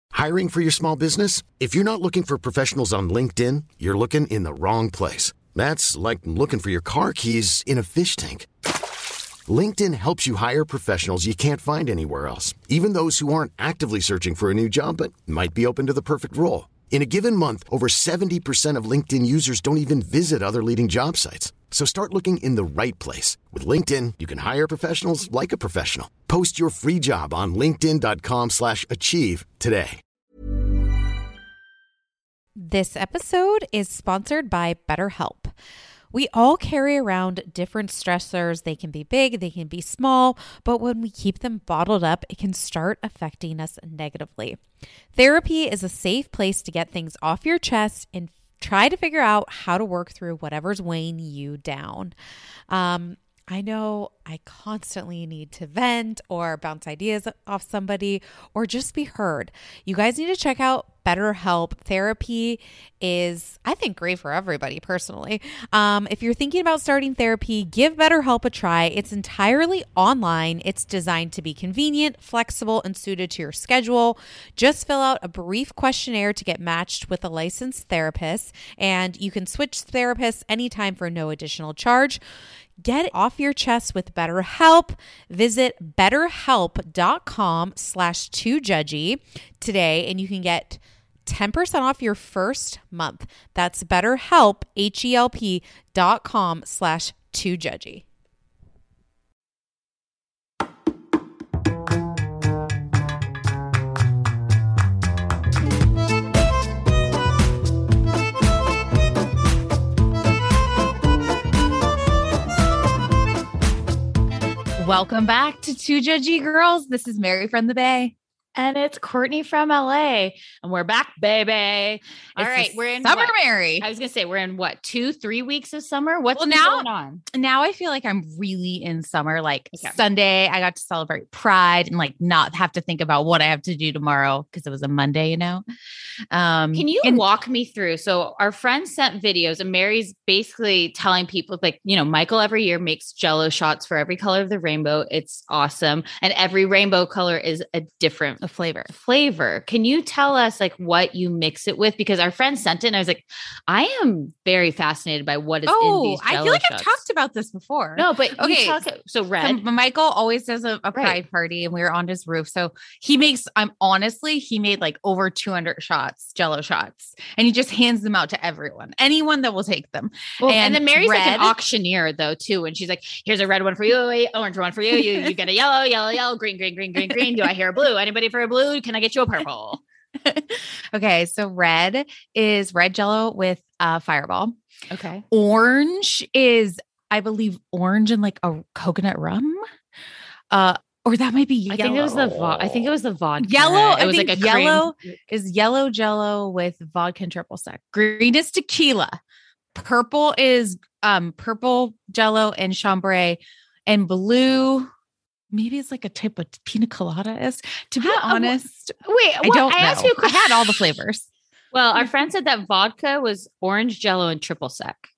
Hiring for your small business? If you're not looking for professionals on LinkedIn, you're looking in the wrong place. That's like looking for your car keys in a fish tank. LinkedIn helps you hire professionals you can't find anywhere else, even those who aren't actively searching for a new job but might be open to the perfect role. In a given month, over 70% of LinkedIn users don't even visit other leading job sites. So start looking in the right place. With LinkedIn, you can hire professionals like a professional. Post your free job on linkedin.com slash achieve today. This episode is sponsored by BetterHelp. We all carry around different stressors. They can be big, they can be small, but when we keep them bottled up, it can start affecting us negatively. Therapy is a safe place to get things off your chest and try to figure out how to work through whatever's weighing you down. Um, I know I constantly need to vent or bounce ideas off somebody or just be heard. You guys need to check out BetterHelp. Therapy is, I think, great for everybody personally. Um, if you're thinking about starting therapy, give BetterHelp a try. It's entirely online, it's designed to be convenient, flexible, and suited to your schedule. Just fill out a brief questionnaire to get matched with a licensed therapist, and you can switch therapists anytime for no additional charge. Get it off your chest with BetterHelp. Visit betterhelp.com slash 2judgy today and you can get 10% off your first month. That's betterhelp, H-E-L-P dot com slash 2judgy. Welcome back to Two Judgy Girls. This is Mary from the Bay. And it's Courtney from LA. And we're back, baby. All It's right, the We're in summer, what? Mary. I was gonna say we're in what two, three weeks of summer? What's Well, been now- going on? now I feel like I'm really in summer. Like Okay. Sunday, I got to celebrate Pride and like not have to think about what I have to do tomorrow because it was a Monday, you know. Um, Can you and- walk me through? So our friends sent videos, and Mary's basically telling people, like, you know, Michael every year makes jello shots for every color of the rainbow. It's awesome. And every rainbow color is a different a flavor? flavor. Can you tell us like what you mix it with? Because our friend sent it and I was like, I am very fascinated by what is in Oh, these. I Jell-O feel like I've shots. talked about this before. No, but Okay, okay. so red. Um, Michael always does a, a pride Right. party, and we were on his roof. So he makes. I'm honestly, he made like over 200 shots, Jello shots, and he just hands them out to everyone, anyone that will take them. Well, and, and then Mary's like red. an auctioneer though too, and she's like, "Here's a red one for you, a orange one for you. You, you get a yellow, yellow, yellow, green, green, green, green, green. Do I hear a blue? Anybody for a blue? Can I get you a purple? okay, so red is red Jello with uh, Fireball. Okay, orange is i believe orange and like a coconut rum uh or that might be yellow I think it was the vo- I think it was the vodka. Yellow, It I was think like a yellow cream. is yellow jello with vodka and triple sec green is tequila purple is um purple jello and chambray and blue maybe it's like a type of pina colada is to be How- uh, wh- honest Wait, i what? don't I know. asked you a i question. had all the flavors Well, our friend said that vodka was orange, jello, and triple sec.